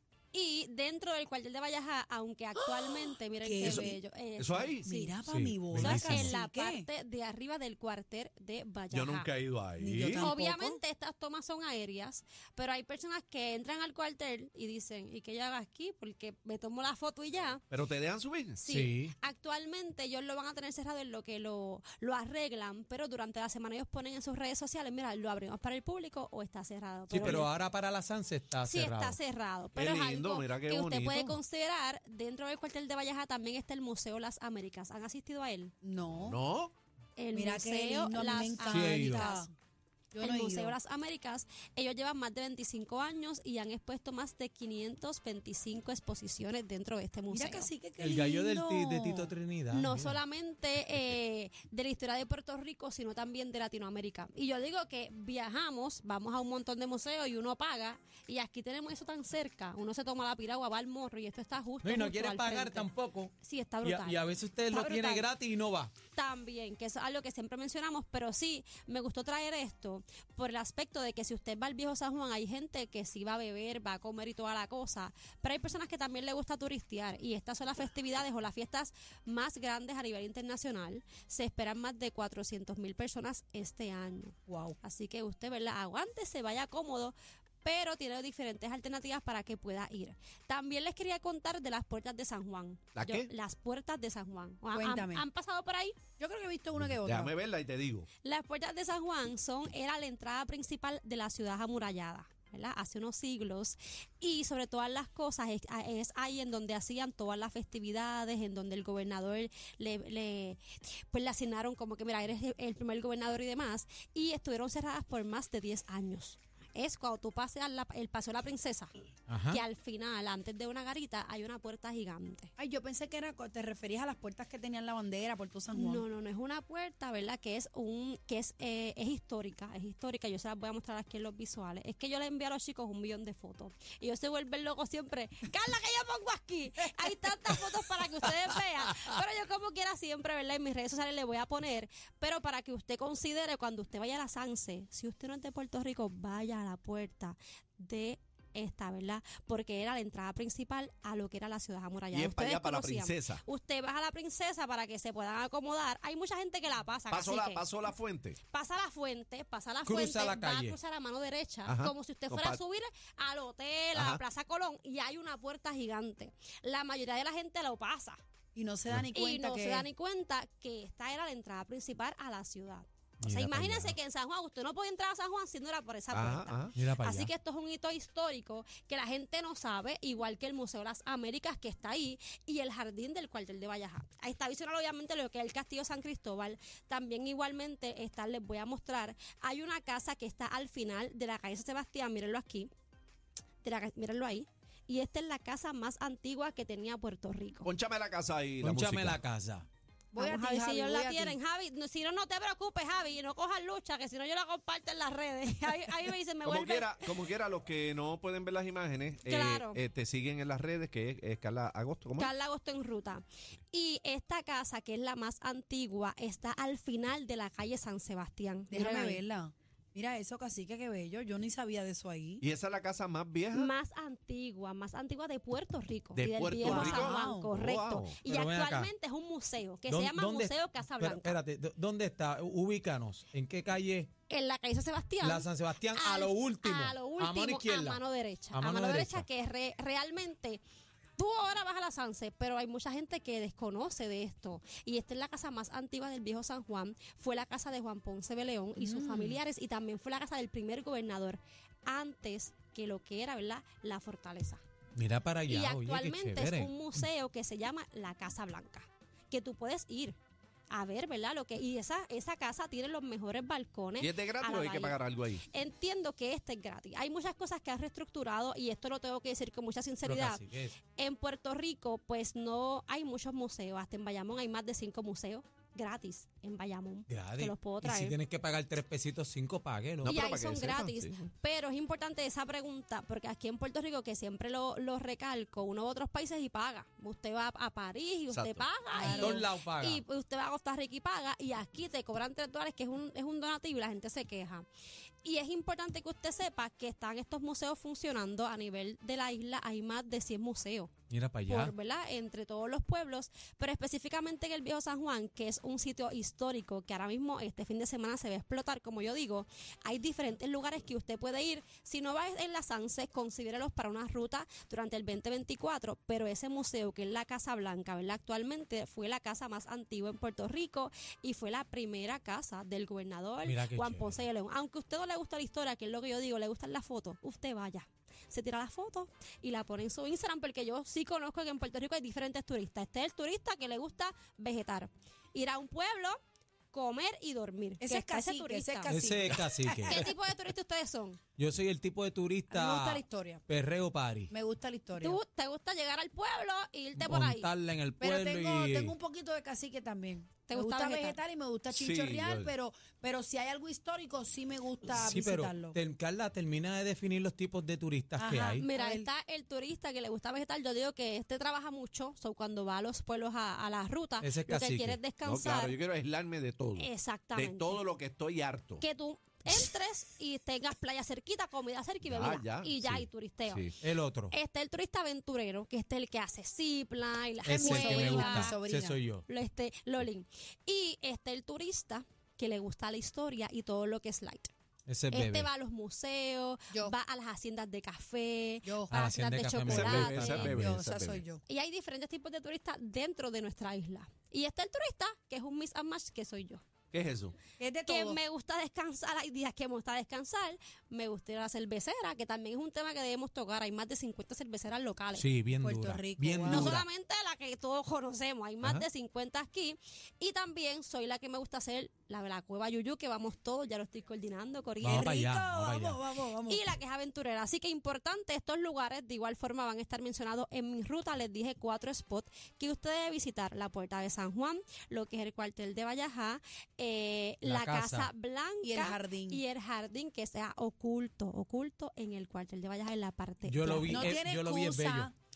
Y dentro del cuartel de Vallajá, aunque actualmente, miren ¿Qué? qué Eso- bello. eh, ¿Eso ahí? Mira para Sí, mi eso bola. es bellísimo. en la cacique. parte de arriba del cuartel de Vallajá. Yo nunca he ido Ni yo ahí. tampoco. Obviamente estas tomas son aéreas, pero hay personas que entran al cuartel y dicen, ¿y qué yo hago aquí? Porque me tomo la foto y ya. Pero te dejan subir. Sí. Sí. Actualmente ellos lo van a tener cerrado en lo que lo, lo arreglan, pero durante la semana ellos ponen en sus redes sociales, mira, lo abrimos para el público o está cerrado. Sí, pero ahora para la Sanse está Sí, cerrado. está cerrado. Qué Pero es lindo, algo mira qué que usted puede bonito. considerar. Dentro del cuartel de Vallaja también está el Museo Las Américas. ¿Han asistido a él? No. No. El Mira qué lindo, Museo a mí me Las encanta. Sí, he ido. Américas. Yo el no he Museo ido. Las Américas, ellos llevan más de 25 años y han expuesto más de 525 exposiciones dentro de este museo. Mira cacique, qué El gallo del ti- de lindo. Tito Trinidad. no mira. solamente eh, de la historia de Puerto Rico, sino también de Latinoamérica. Y yo digo que viajamos, vamos a un montón de museos y uno paga, y aquí tenemos eso tan cerca. Uno se toma la piragua, va al morro, y esto está justo. No, y no junto quiere al pagar frente. tampoco. Sí, está Y a, brutal. y a veces usted Está lo tiene brutal. gratis y no va. También, que eso es algo que siempre mencionamos, pero sí, me gustó traer esto por el aspecto de que si usted va al viejo San Juan, hay gente que sí va a beber, va a comer y toda la cosa, pero hay personas que también le gusta turistear y estas son las festividades o las fiestas más grandes a nivel internacional. Se esperan más de 400 mil personas este año. Wow. Así que usted, ¿verdad? Aguante, se vaya cómodo, pero tiene diferentes alternativas para que pueda ir. También les quería contar de las puertas de San Juan. ¿La qué? las puertas de San Juan. ¿Han- Cuéntame. ¿Han, pasado por ahí? Yo creo que he visto una que otra. Déjame verla y te digo. Las puertas de San Juan son, era la entrada principal de la ciudad amurallada. ¿verdad? hace unos siglos y sobre todas las cosas es, a- es ahí en donde hacían todas las festividades en donde el gobernador le, le- pues le asignaron como que mira eres el primer gobernador y demás y estuvieron cerradas por más de 10 años es cuando tú paseas la- el paseo de la princesa Ajá. que al final antes de una garita hay una puerta gigante Ay, yo pensé que era, co- te referías a las puertas que tenían la bandera por todo San Juan. No, no, no es una puerta, ¿verdad? Que es un, que es, eh, es histórica, es histórica. Yo se las voy a mostrar aquí en los visuales. Es que yo le envío a los chicos un millón de fotos. Y ellos se vuelven locos siempre. ¡Carla, que yo pongo aquí! Hay tantas fotos para que ustedes vean. Pero yo como quiera siempre, ¿verdad? En mis redes sociales le voy a poner. Pero para que usted considere cuando usted vaya a la Sanse, si usted no es de Puerto Rico, vaya a la puerta de esta, ¿verdad? Porque era la entrada principal a lo que era la ciudad amurallada. Bien para Ustedes allá, para la conocían- princesa. Usted baja a la princesa para que se puedan acomodar. Hay mucha gente que la pasa. Pasó la, cacique. pasó la fuente. Pasa la fuente, pasa la Cruza fuente, la va a calle. cruzar a mano derecha, Ajá. como si usted No, fuera a pa- subir al hotel, a Ajá. la Plaza Colón, y hay una puerta gigante. La mayoría de la gente lo pasa Y no se da ni y cuenta no que... se da ni cuenta que esta era la entrada principal a la ciudad. O sea, Mira pa' imagínense allá. que en San Juan usted no podía entrar a San Juan si no era por esa Ajá, puerta. ajá. Mira para Así allá. que esto es un hito histórico que la gente no sabe, igual que el Museo de las Américas que está ahí y el jardín del cuartel de Valleja. Ahí está visionado obviamente lo que es el Castillo San Cristóbal. También igualmente está, les voy a mostrar, hay una casa que está al final de la calle San Sebastián, mírenlo aquí, de la ca- mírenlo ahí. Y esta es la casa más antigua que tenía Puerto Rico. Ponchame la casa y la Pónchame música. la casa. Voy Vamos a a ti, ver si Javi, ellos voy a la ti. tienen, Javi. no- si no, no te preocupes, Javi, y no cojas lucha, que si no yo la comparto en las redes. Ahí, ahí me dicen, me Como vuelve. quiera, como quiera, los que no pueden ver las imágenes, eh, Claro. eh, te siguen en las redes, que es, es Carla Agosto. ¿cómo es? Carla Agosto en ruta. Y esta casa, que es la más antigua, está al final de la calle San Sebastián. Déjame Miren ahí. verla. Mira eso, cacique, qué bello. Yo ni sabía de eso ahí. Y esa es la casa más vieja. Más antigua, más antigua de Puerto Rico. ¿De y del Puerto viejo Rico? San Juan, Wow. correcto. Wow. Y Pero ven acá. actualmente es un museo que se ¿Dó- llama dónde- Museo Casa Blanca. Espera- Espérate, ¿dó- ¿dónde está? U- Ubícanos. ¿En qué calle? En la calle San Sebastián. La San Sebastián, a al- lo último. A lo último, A mano izquierda. a mano derecha. A mano derecha. que es re- realmente. Tú ahora vas a la Sanse, pero hay mucha gente que desconoce de esto. Y esta es la casa más antigua del viejo San Juan. Fue la casa de Juan Ponce de León y Mm. sus familiares. Y también fue la casa del primer gobernador antes que lo que era, ¿verdad? La fortaleza. Mira para allá. y oye, qué actualmente chévere. es un museo que se llama la Casa Blanca. Que tú puedes ir a ver, ¿verdad? Lo que, y esa, esa casa tiene los mejores balcones. ¿Y es de a gratis la o hay que bahía. pagar algo ahí? Entiendo que este es gratis. Hay muchas cosas que han reestructurado y esto lo tengo que decir con mucha Pero sinceridad. casi que es. En Puerto Rico, pues no hay muchos museos. Hasta en Bayamón hay más de cinco museos gratis en Bayamón. Gratis. Que los puedo Y si traer. tienes que pagar tres pesitos, cinco, páguelo. No, y pero ahí para que son sepan, gratis. sí. Pero es importante esa pregunta, porque aquí en Puerto Rico, que siempre lo, lo recalco, uno va a otros países y paga. Usted va a París y usted Exacto. paga. A y- todos lados paga. Y usted va a Costa Rica y paga, y aquí te cobran 3 dólares, que es un, es un donativo, y la gente se queja. Y es importante que usted sepa que están estos museos funcionando a nivel de la isla. Hay más de 100 museos, Mira para allá. por, ¿verdad? Entre todos los pueblos, pero específicamente en el Viejo San Juan, que es un sitio histórico que ahora mismo este fin de semana se va a explotar, como yo digo. Hay diferentes lugares que usted puede ir. Si no va en la Sanse, considéralos para una ruta durante el 2024, pero ese museo que es la Casa Blanca, ¿verdad? Actualmente fue la casa más antigua en Puerto Rico y fue la primera casa del gobernador Mira qué Juan chévere. Ponce de León. Aunque a usted no le gusta la historia, que es lo que yo digo, le gustan las fotos, usted vaya. Se tira la foto y la pone en su Instagram porque yo sí conozco que en Puerto Rico hay diferentes turistas. Este es el turista que le gusta vegetar, ir a un pueblo, comer y dormir. Ese que es está cacique, ese es cacique. Ese es cacique. ¿Qué tipo de turista ustedes son? Yo soy el tipo A de mí me gusta turista la historia. perreo party. Me gusta la historia. Tú te gusta llegar al pueblo e irte por ahí. Montarla en el Pero pueblo tengo, y tengo un poquito de cacique también. ¿Te me gusta gusta vegetar? vegetar y me gusta Sí, chinchorrear, yo- pero, pero si hay algo histórico, sí me gusta Sí, pero visitarlo. ten- Carla termina de definir los tipos de turistas que Ajá. hay. Mira, Ay. está el turista que le gusta vegetar. Yo digo que este trabaja mucho. So, cuando va a los pueblos a, a las rutas, Ese es lo que cacique. quieres No, descansar. claro, yo quiero aislarme de todo. Exactamente. De todo lo que estoy harto. Que tú entres y tengas playa cerquita, comida cerca y Ya, bebida. ya, y ya, sí, y turisteo. Sí. El otro. Eh, Está el turista aventurero, que este es el que hace zipline, y las Ese es el que me buena, escuelas, gusta. mi sobrina. Ese soy yo. lo este, Lolin. Y está el turista que le gusta la historia y todo lo que es light. Ese es Este bebé. va a los museos, Yo. va a las haciendas de café, Yo. va a Ah, las haciendas de, hacienda de café me Ese es chocolate. bebé, ese es bebé, yo, ese esa es soy bebé. yo. Y hay diferentes tipos de turistas dentro de nuestra isla. Y está el turista, que es un miss and match, que soy yo. ¿Qué es eso? Es de Que todo. me gusta descansar, hay días que me gusta descansar, me gusta ir a la cervecera, que también es un tema que debemos tocar. Hay más de 50 cerveceras locales. Sí, bien Puerto dura. Rico, bien wow. No dura. solamente la que todos conocemos, hay más Ajá. de 50 aquí. Y también soy la que me gusta hacer la de la cueva Yuyu, que vamos todos, ya lo estoy coordinando, Qué corriendo. Vamos para allá, rico, vamos para vamos, allá. vamos, vamos. Y la que es aventurera. Así que importante, estos lugares de igual forma van a estar mencionados en mi ruta. Les dije cuatro spots que usted debe visitar. La Puerta de San Juan, lo que es el cuartel de Vallajá, eh, la, La casa. casa. Blanca Y el jardín. y el jardín que sea oculto, oculto en el cuartel de Vallajá, en la parte. Yo de lo arriba. vi, No eh, tiene yo lo vi, es bello. excusa.